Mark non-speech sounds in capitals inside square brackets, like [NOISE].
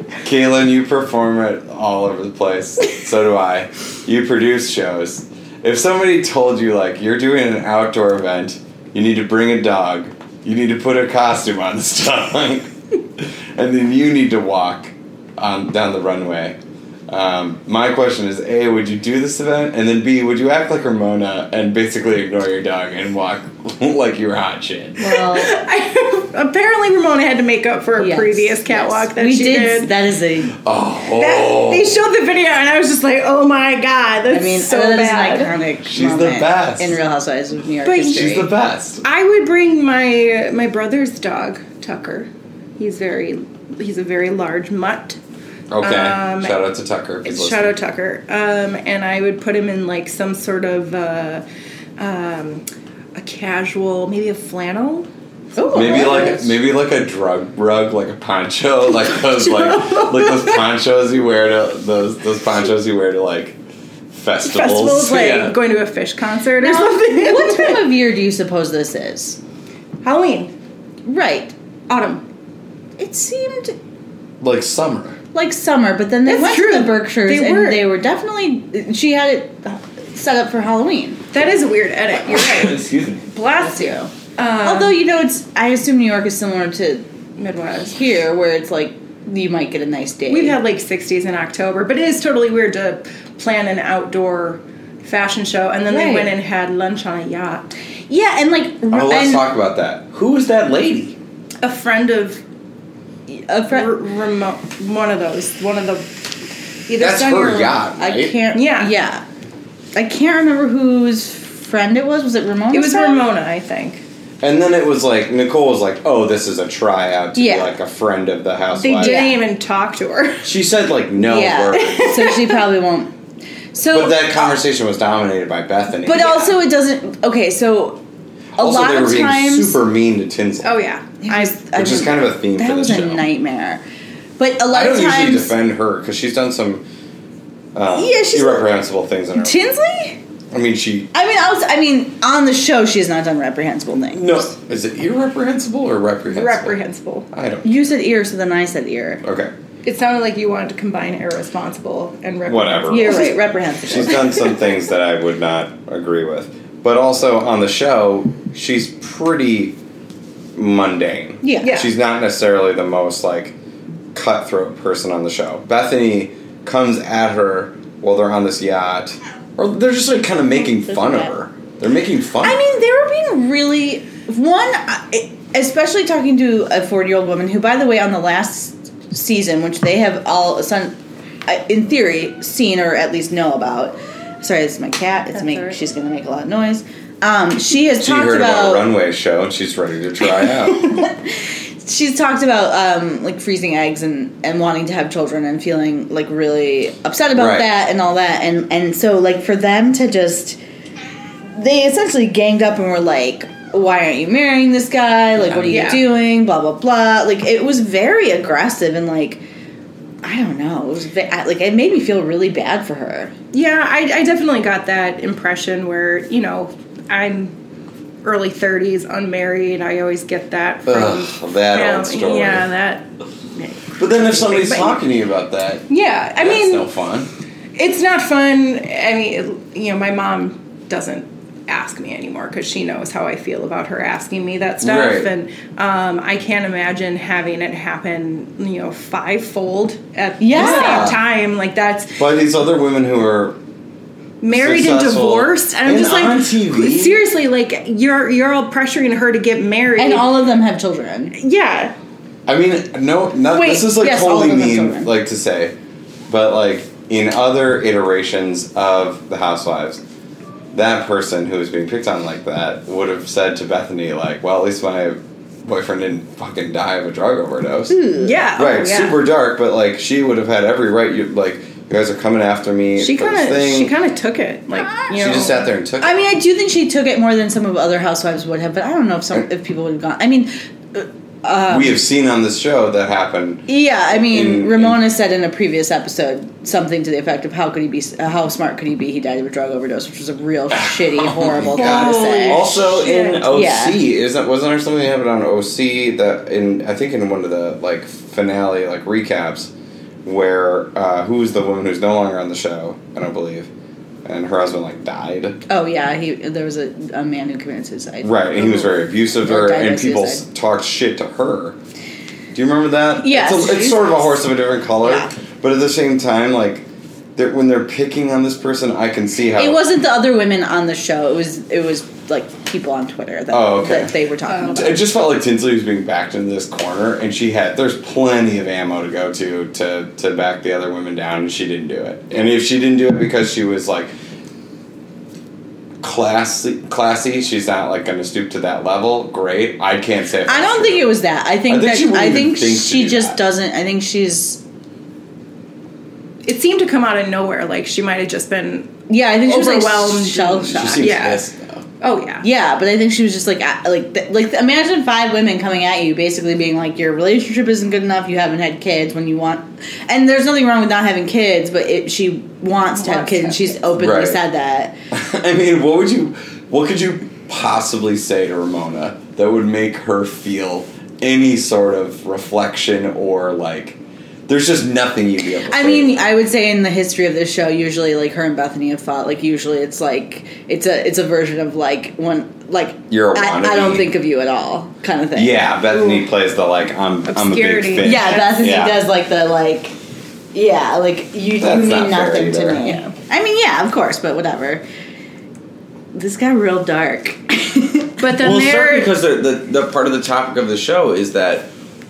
Caitlin, you perform at all over the place. So do I. You produce shows. If somebody told you like you're doing an outdoor event, you need to bring a dog, you need to put a costume on this dog, [LAUGHS] and then you need to walk on down the runway. Um, my question is: A, would you do this event? And then B, would you act like Ramona and basically ignore your dog and walk [LAUGHS] like you were hot [LAUGHS] shit? Well, I, [LAUGHS] apparently, Ramona had to make up for a yes, previous catwalk yes. that we she did. That is a. Oh, That- they showed the video, and I was just like, "Oh my god, that's I mean, so that is bad." an iconic. She's the moment best. in Real Housewives of New York But history. she's the best. I would bring my my brother's dog Tucker. He's very he's a very large mutt. Okay, Um, shout out to Tucker. if he's It's Shadow listening. Tucker, um, and I would put him in like some sort of uh, um, a casual, maybe a flannel. Ooh, Maybe I like [LAUGHS] it. maybe like a drug rug, like a poncho, [LAUGHS] like those like like those ponchos you wear to those those ponchos you wear to like festivals. Festivals like Yeah. going to a fish concert or Now, something. [LAUGHS] what time of year do you suppose this is? Halloween, Right. autumn. It seemed like summer. like summer, but then they That's went true. to the Berkshires They and were. they were definitely. She had it set up for Halloween. That is a weird edit. You're [LAUGHS] right. Excuse me. Blast you. Um, Although you know, it's I assume New York is similar to Midwest. here, where it's like you might get a nice day. We've had like 60s in October, but it is totally weird to plan an outdoor fashion show and then they Right. went and had lunch on a yacht. yeah, and like Oh, let's and talk about that. Who is that lady? A friend of a r- friend. remote, one of those, one of the either That's son her or- yacht. I right? can't. Yeah. yeah. I can't remember whose friend it was. Was it Ramona? It was Ramona, I think. And then it was like Nicole was like, "Oh, this is a tryout to be Yeah. like a friend of the house." They didn't even talk to her. [LAUGHS] She said like no Yeah. word, so she probably won't. [LAUGHS] So, but that conversation was dominated by Bethany. but also it doesn't. Okay, so a also, lot they were of being times super mean to Tinsley. Oh yeah, I I, I Which is mean, kind of a theme That for was this a show. nightmare. But a I lot don't of usually times, defend her because she's done some uh, Yeah, she's- irreprehensible things in her. Tinsley. I mean, she I mean, I was. I mean, on the show, she has not done reprehensible things. no is it irreprehensible or reprehensible? reprehensible. I don't. You said ear, so then I said ear. Okay, It sounded like you wanted to combine irresponsible and reprehensible. Whatever. You're right, reprehensible. she's done some things that I would not agree with, but also on the show, she's pretty mundane. yeah. Yeah. She's not necessarily the most like cutthroat person on the show. Bethany comes at her while they're on this yacht, or they're just like kind of making There's fun a of cat. her. They're making fun. I of mean, they were being really one, I- especially talking to a forty-year-old woman who, by the way, on the last season, which they have all son, I- in theory, seen or at least know about. Sorry, this is my cat. It's That's make all right. she's going to make a lot of noise. Um, she has She talked heard about, about, a runway show and she's ready [LAUGHS] to try out. she's talked about um, like freezing eggs and, and wanting to have children and feeling like really upset about Right. that and all that and and so like for them to just they essentially ganged up and were like why aren't you marrying this guy like what are you Yeah. doing blah blah blah like it was very aggressive and like I don't know it was ve- I- like it made me feel really bad for her Yeah, I, I definitely got that impression where, you know, I'm early 30s, unmarried. I always get that from. Ugh, that Yeah, old story. Yeah, that. but then if somebody's But- talking to you about that, Yeah, I that's mean, no fun. it's not fun. I mean, it, you know, my mom doesn't ask me anymore because she knows how I feel about her asking me that stuff, Right. and um, I can't imagine having it happen, you know, fivefold at Yeah. the same time. Like that's By these other women who are married and Successful. divorced, and I'm And just like, on TV. seriously, like you're you're all pressuring her to get married, and all of them have children yeah, I mean, no, not, Wait, this is like yes, all of wholly them have mean, children. like to say, but like in other iterations of the Housewives, that person who was being picked on like that would have said to Bethany, like, "Well, at least my boyfriend didn't fucking die of a drug overdose." yeah, Right, oh, yeah. super dark, but like she would have had every right. You like You guys are coming after me. She for this kind of thing." she kind of took it. like you she know. just sat there and took. I it. mean, I do think she took it more than some of other housewives would have, but I don't know if some if people would have gone. I mean, we have seen on this show that happen. yeah, I mean, In- Ramona said in a previous episode something to the effect of how could he be, uh, how smart could he be? He died of a drug overdose, which was a [SIGHS] real shitty, horrible thing to God. say. Also in Shit. OC, Yeah. isn't wasn't there something that happened on OC that in I think in one of the like finale like recaps where uh, who's the woman who's no longer on the show? I don't believe, and her husband like died. Oh yeah, he there was a, a man who committed suicide. Right, and he was very abusive to Or her, died by and people s suicide. talked shit to her. Do you remember that? Yes. It's, a- it's sort of a horse of a different color, Yeah. but at the same time, like, they're, when they're picking on this person, I can see how. It wasn't the other women on the show. It was it was like people on Twitter that, Oh, okay. that they were talking Oh. about. It just felt like Tinsley was being backed into this corner, and she had. There's plenty of ammo to go to to to back the other women down, and she didn't do it. And if she didn't do it because she was like classy, classy, she's not like going to stoop to that level. Great, I can't say. if I that's don't true. think it was that. I think, I think she that wouldn't I even think, think to she do just that. doesn't. I think she's It seemed to come out of nowhere. Like she might have just been. yeah. I think she was like Overwhelmed. shell She She shocked. seems Yeah. pissed though. [LAUGHS] Oh yeah. Yeah, but I think she was just like at- like th- like imagine five women coming at you, basically being like your relationship isn't good enough, you haven't had kids when you want, and there's nothing wrong with not having kids, but it, she wants to have Wants to kids. and have She's kids. openly Right. said that. I mean, what would you, what could you possibly say to Ramona that would make her feel any sort of reflection or like? There's just nothing you'd be able. To I say. mean, I would say in the history of this show, usually like her and Bethany have fought. Like usually, it's like it's a it's a version of like when like You're a I, I don't wannabe. think of you at all kind of thing. yeah, Bethany plays the like I'm I'm a big Obscurity. fish. yeah. Bethany Yeah. does like the like yeah like you, you That's mean not fair nothing to either. me. Yeah. I mean, yeah, of course, but whatever. This got real dark. [LAUGHS] But then Well, certainly there. because the, the the part of the topic of the show is that